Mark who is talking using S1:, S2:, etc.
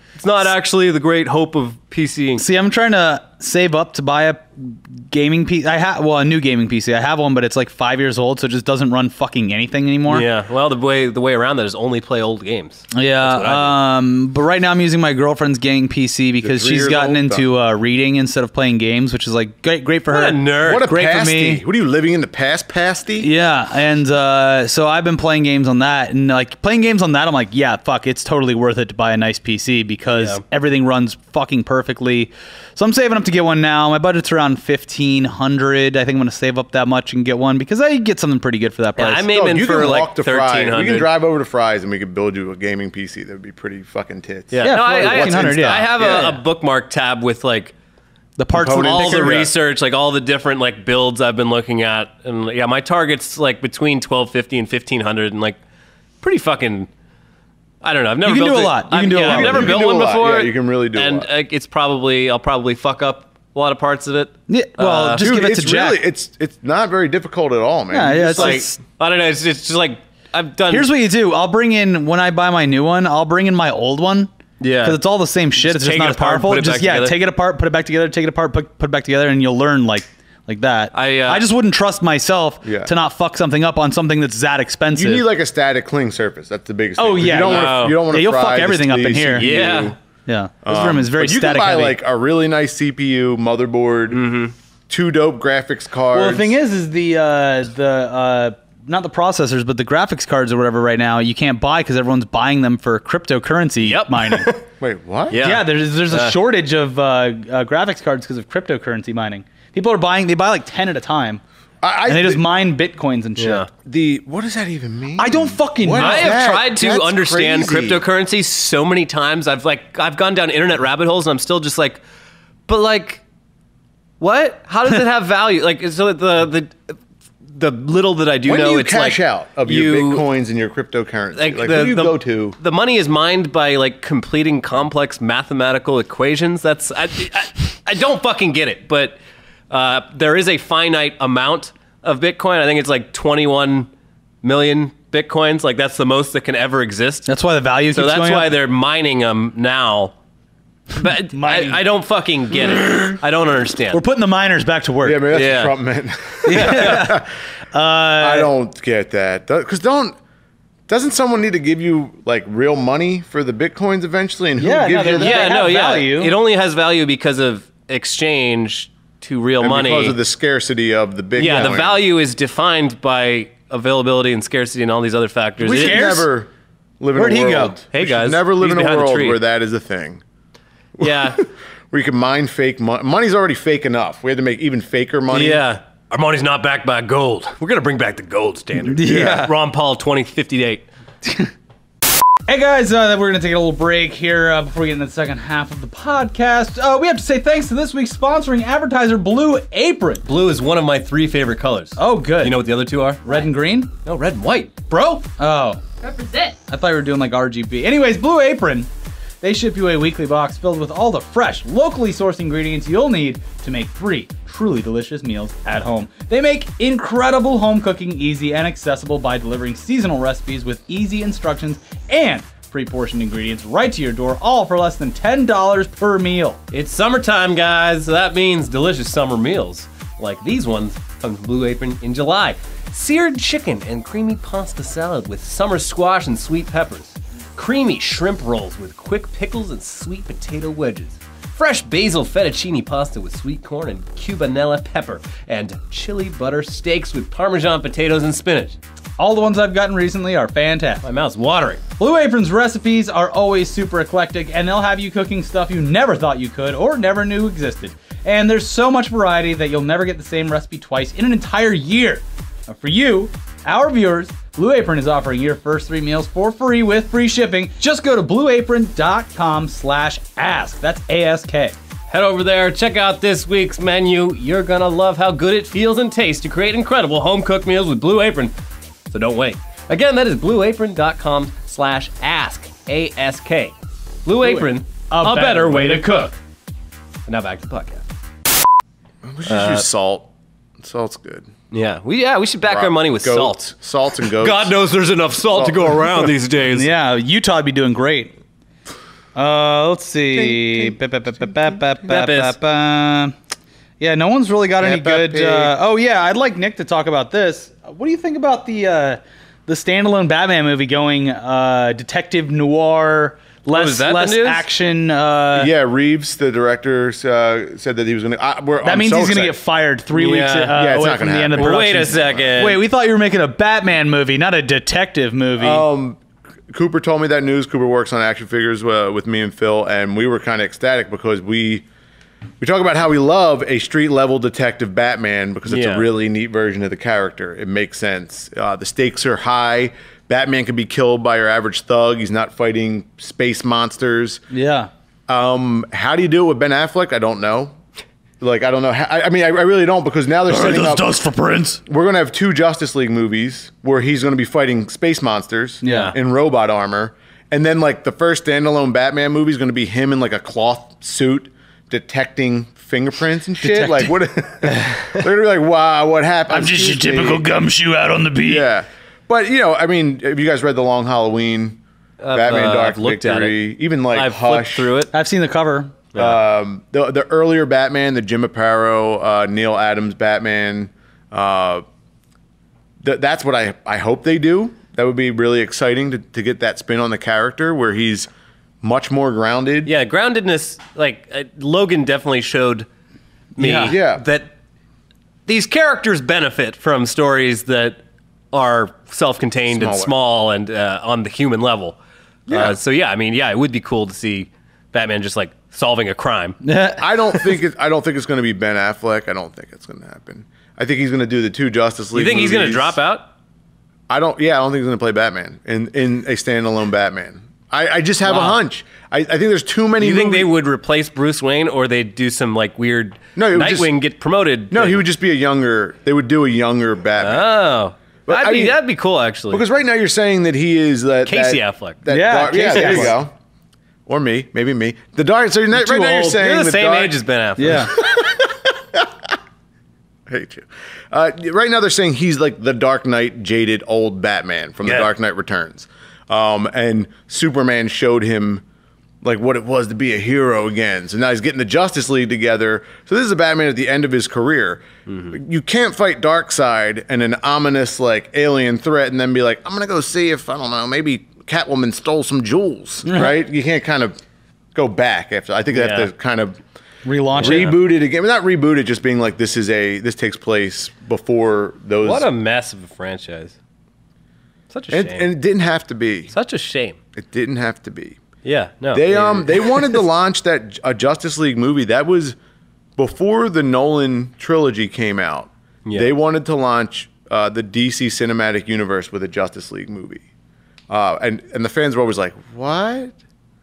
S1: It's not actually the great hope of PCing.
S2: See, I'm trying to save up to buy a gaming PC. I have well, a new gaming PC. I have one, but it's like five years old, so it just doesn't run fucking anything anymore.
S1: Yeah. Well, the way the way around that is only play old games.
S2: Yeah. Um, but right now I'm using my girlfriend's gaming PC because
S3: three
S2: she's
S3: years
S2: gotten
S3: old?
S2: into uh, reading instead of playing games, which is like great, great for
S1: What
S2: her.
S1: a nerd.
S3: What a
S2: Great for
S3: pasty!
S2: me.
S3: What are you living in the past, pasty?
S2: Yeah, and uh, so I've been playing games on that, and like playing games on that, I'm like, yeah, fuck, it's totally worth it to buy a nice PC because
S1: Yeah.
S2: everything runs fucking perfectly. So I'm saving up to get one now. My budget's around fifteen hundred. I think I'm gonna save up that much and get one because I get something pretty good for that price.
S1: I'm aiming
S3: you
S1: for
S3: can
S1: like
S3: walk to Fry's.
S1: thirteen
S3: We can
S1: hundred.
S3: drive over to Fry's and we could build you a gaming PC. That would be pretty fucking tits.
S1: Yeah,
S2: Yeah,
S1: no, I,
S2: for
S1: I,
S2: 1,400, yeah.
S1: I have
S3: Yeah.
S1: a, a bookmark tab with like
S2: the parts
S3: Component
S1: all
S3: picker,
S1: the
S3: yeah.
S1: research, like all the different like builds I've been looking at, and yeah, my target's like between twelve fifty and fifteen hundred, and like pretty fucking. I don't know. I've never
S2: You can
S1: built
S2: do a
S1: it-
S2: lot. You can
S1: I've-
S2: do a
S1: yeah,
S2: lot
S1: I've
S2: with
S1: never
S2: it. You
S3: can
S1: built
S3: do
S1: one
S3: a lot.
S1: before.
S3: Yeah, you can really do a
S1: And
S3: lot.
S1: uh, it's probably I'll probably fuck up a lot of parts of it.
S2: Yeah, well,
S1: Uh,
S2: just
S3: Dude,
S2: give it
S3: it's
S2: to Jack.
S3: really it's it's not very difficult at all, man.
S2: Yeah,
S3: You
S2: yeah,
S3: just,
S2: it's
S1: like I don't know. It's, it's just like I've done.
S2: Here's what you do. I'll bring in when I buy my new one. I'll bring in my old one.
S1: Yeah.
S2: because it's all the same shit. it's
S1: take
S2: just not
S1: it
S2: as
S1: apart,
S2: powerful.
S1: put it
S2: Just
S1: back
S2: yeah,
S1: together.
S2: take it apart, put it back together, take it apart, put, put it back together, and you'll learn like like that.
S1: I, uh,
S2: I just wouldn't trust myself
S3: Yeah.
S2: to not fuck something up on something that's that expensive.
S3: you need like a static cling surface. That's the biggest.
S2: Oh,
S3: thing. 'Cause
S2: yeah,
S3: you don't
S1: yeah.
S3: want to. You don't want to.
S2: Yeah, you'll fuck everything up in here.
S1: yeah.
S2: yeah, this room is very
S3: um, but you
S2: static.
S3: can buy
S2: heavy.
S3: like a really nice CPU, motherboard, two dope graphics cards.
S2: well, the thing is, is the uh, the uh, not the processors, but the graphics cards or whatever right now, you can't buy because everyone's buying them for cryptocurrency
S1: Yep.
S2: mining.
S3: Wait, what?
S1: Yeah.
S2: yeah. there's there's a
S1: Uh.
S2: shortage of uh, uh, graphics cards because of cryptocurrency mining. People are buying; they buy like ten at a time,
S3: I, I,
S2: and they just mine bitcoins and shit.
S1: Yeah.
S3: the what does that even mean?
S2: I don't fucking
S3: What
S2: know.
S1: I
S3: is
S1: have
S3: that?
S1: tried to
S3: That's
S1: understand
S3: crazy.
S1: cryptocurrency so many times. I've like I've gone down internet rabbit holes and I'm still just like, but like, what? How does it have value? Like so the the the little that I do
S3: When
S1: know,
S3: do you
S1: it's
S3: cash
S1: like
S3: out of your bitcoins and your cryptocurrency? Like, who do you go to?
S1: The money is mined by like completing complex mathematical equations. That's I, I, I don't fucking get it, but uh, there is a finite amount of Bitcoin. I think it's like 21 million bitcoins. Like that's the most that can ever exist.
S2: That's why the value.
S1: so
S2: keeps
S1: that's
S2: going
S1: why
S2: up.
S1: they're mining them now. But
S2: Mining.
S1: I, I don't fucking get it. I don't understand.
S2: we're putting the miners back to work.
S3: Yeah, maybe that's
S1: Yeah. Uh,
S3: what Trump meant. I don't get that because don't doesn't someone need to give you like real money for the bitcoins eventually? And who
S2: Yeah, no,
S3: gives you
S2: they're-
S3: that?
S1: yeah,
S2: have
S1: no, yeah.
S2: value.
S1: It only has value because of exchange to real
S3: And
S1: money.
S3: because of the scarcity of the bitcoin.
S1: Yeah, the value is defined by availability and scarcity and all these other factors.
S2: We
S1: It-
S3: We should
S2: Scarce?
S3: never live
S2: Where'd
S3: in
S2: he
S3: a
S2: go?
S3: world.
S1: Hey,
S3: We should
S1: guys,
S3: never live
S1: he's
S3: in a
S1: behind the
S3: world
S1: tree.
S3: where that is a thing.
S1: yeah,
S3: Where you can mine fake money. Money's already fake enough. We had to make even faker money.
S1: yeah. Our money's not backed by gold. We're gonna bring back the gold standard.
S2: Yeah.
S1: Ron Paul, twenty fifty eight.
S2: Hey guys, uh, we're gonna take a little break here uh, before we get into the second half of the podcast. Uh, we have to say thanks to this week's sponsoring advertiser, Blue Apron.
S1: Blue is one of my three favorite colors.
S2: Oh, good.
S1: you know what the other two are?
S2: red and green,
S1: No, red and white.
S2: bro. Oh,
S4: Represent.
S2: I thought we were doing like RGB. Anyways, Blue Apron, they ship you a weekly box filled with all the fresh, locally sourced ingredients you'll need to make three truly delicious meals at home. They make incredible home cooking easy and accessible by delivering seasonal recipes with easy instructions and pre-portioned ingredients right to your door, all for less than $10 per meal.
S1: It's summertime, guys, so that means delicious summer meals. Like these ones from Blue Apron in July. Seared chicken and creamy pasta salad with summer squash and sweet peppers. Creamy shrimp rolls with quick pickles and sweet potato wedges. Fresh basil fettuccine pasta with sweet corn and cubanella pepper. And chili butter steaks with parmesan potatoes and spinach.
S2: All the ones I've gotten recently are fantastic.
S1: My mouth's watering.
S2: Blue Apron's recipes are always super eclectic, and they'll have you cooking stuff you never thought you could or never knew existed. And there's so much variety that you'll never get the same recipe twice in an entire year. Now, for you, our viewers, Blue Apron is offering your first three meals for free with free shipping. Just go to blueapron.com slash ask. That's A-S-K.
S1: Head over there, check out this week's menu. You're gonna love how good it feels and tastes to create incredible home cooked meals with Blue Apron. So don't wait. Again, that is blueapron.com slash ask, A-S-K. Blue Apron, a, better, way to cook. And now back to the podcast.
S3: We should use salt. Salt's good.
S1: Yeah, we yeah we should back our money with
S3: Goats.
S1: salt.
S3: Salt and goats.
S1: God knows there's enough salt, to go around these days.
S2: Yeah, Utah'd be doing great. Uh, let's see. Yeah, no one's really got any
S3: Peppa
S2: good. Uh,
S3: Pig.
S2: oh yeah, I'd like Nick to talk about this. What do you think about the uh, the standalone Batman movie going uh, detective noir,
S1: Oh, is
S2: less
S1: that the
S2: less
S1: news?
S2: action? Uh,
S3: Yeah, Reeves, the director, uh, said that he was going to. That
S2: That means he's gonna get fired three weeks uh,
S1: Yeah. Yeah,
S3: it's
S2: away
S3: not
S2: from
S3: gonna
S2: the end of
S3: happen.
S2: production.
S1: Wait a second.
S2: Wait, we thought you were making a Batman movie, not a detective movie.
S3: Um, Cooper told me that news. Cooper works on action figures uh, with me and Phil, and we were kind of ecstatic because we we talk about how we love a street level detective Batman because it's
S1: Yeah.
S3: a really neat version of the character. It makes sense. Uh, the stakes are high. Batman can be killed by your average thug. He's not fighting space monsters.
S2: yeah.
S3: Um, how do you do it with Ben Affleck? I don't know. Like I don't know. How, I, I mean, I, I really don't because now they're setting up.
S2: for Prince.
S3: We're gonna have two Justice League movies where he's gonna be fighting space monsters
S2: Yeah.
S3: in robot armor, and then like the first standalone Batman movie is gonna be him in like a cloth suit detecting fingerprints and shit. Like what? they're gonna be like, wow, what happened? Excuse me."
S2: gumshoe out on the beat.
S3: Yeah, but you know, I mean, have you guys read the Long Halloween? Batman
S1: uh,
S3: Dark
S1: I've looked at it.
S3: Victory, even like
S1: I've flipped
S3: Hush
S1: through it.
S2: I've seen the cover.
S3: um, the the earlier Batman, the Jim Aparo, uh, Neil Adams Batman. Uh, th- that's what I I hope they do. That would be really exciting to, to get that spin on the character where he's much more grounded.
S1: Yeah, groundedness. Like uh, Logan definitely showed me
S2: Yeah.
S3: Yeah.
S1: that these characters benefit from stories that are self-contained and
S3: Smaller.
S1: small and uh, on the human level.
S3: Yeah.
S1: Uh, so yeah, I mean, yeah, it would be cool to see Batman just like solving a crime.
S3: I don't think it's I don't think it's going to be Ben Affleck. I don't think it's going to happen. I think he's going to do the two Justice
S1: You
S3: League.
S1: think he's gonna
S3: movies.
S1: drop out?
S3: I don't. Yeah, I don't think he's going to play Batman in in a standalone Batman. I, I just have a
S2: Wow.
S3: hunch. I, I think there's too many.
S1: Do you think
S3: movies-
S1: they would replace Bruce Wayne, or they'd do some like weird
S3: No, it would just-
S1: Nightwing get promoted?
S3: No,
S1: thing?
S3: he would just be a younger. They would do a younger Batman.
S1: Oh,
S3: But,
S1: that'd
S3: I
S1: be
S3: mean-
S1: that'd be cool actually.
S3: Because right now you're saying that he is that
S1: Casey
S3: that-
S1: Affleck.
S3: that
S2: Yeah,
S3: dark- yeah,
S2: Casey
S3: there you
S2: Affleck.
S3: go. Or me, maybe me. The dark. So you're not, right
S1: Too
S3: now you're
S1: old.
S3: saying
S1: You're the same
S3: dark-
S1: age as Ben Affleck.
S2: yeah.
S3: I hate you. Uh, right now they're saying he's like the Dark Knight jaded old Batman from
S1: Yeah.
S3: the Dark Knight Returns, um, and Superman showed him like what it was to be a hero again. So now he's getting the Justice League together. So this is a Batman at the end of his career.
S1: Mm-hmm.
S3: You can't fight Darkseid and an ominous like alien threat and then be like, I'm gonna go see if I don't know maybe Catwoman stole some jewels, right? You can't kind of go back after. I think they
S1: Yeah.
S3: have to kind of
S2: Relaunch it.
S3: rebooted again. Not rebooted, just being like this is a this takes place before those.
S1: What a mess of a franchise. Such a
S3: and,
S1: shame.
S3: and it didn't have to be.
S1: Such a shame.
S3: It didn't have to be.
S1: Yeah. No.
S3: They um they wanted to launch that a Justice League movie that was before the Nolan trilogy came out.
S1: Yeah.
S3: They wanted to launch uh, the DC Cinematic Universe with a Justice League movie, uh, and and the fans were always like, "What?"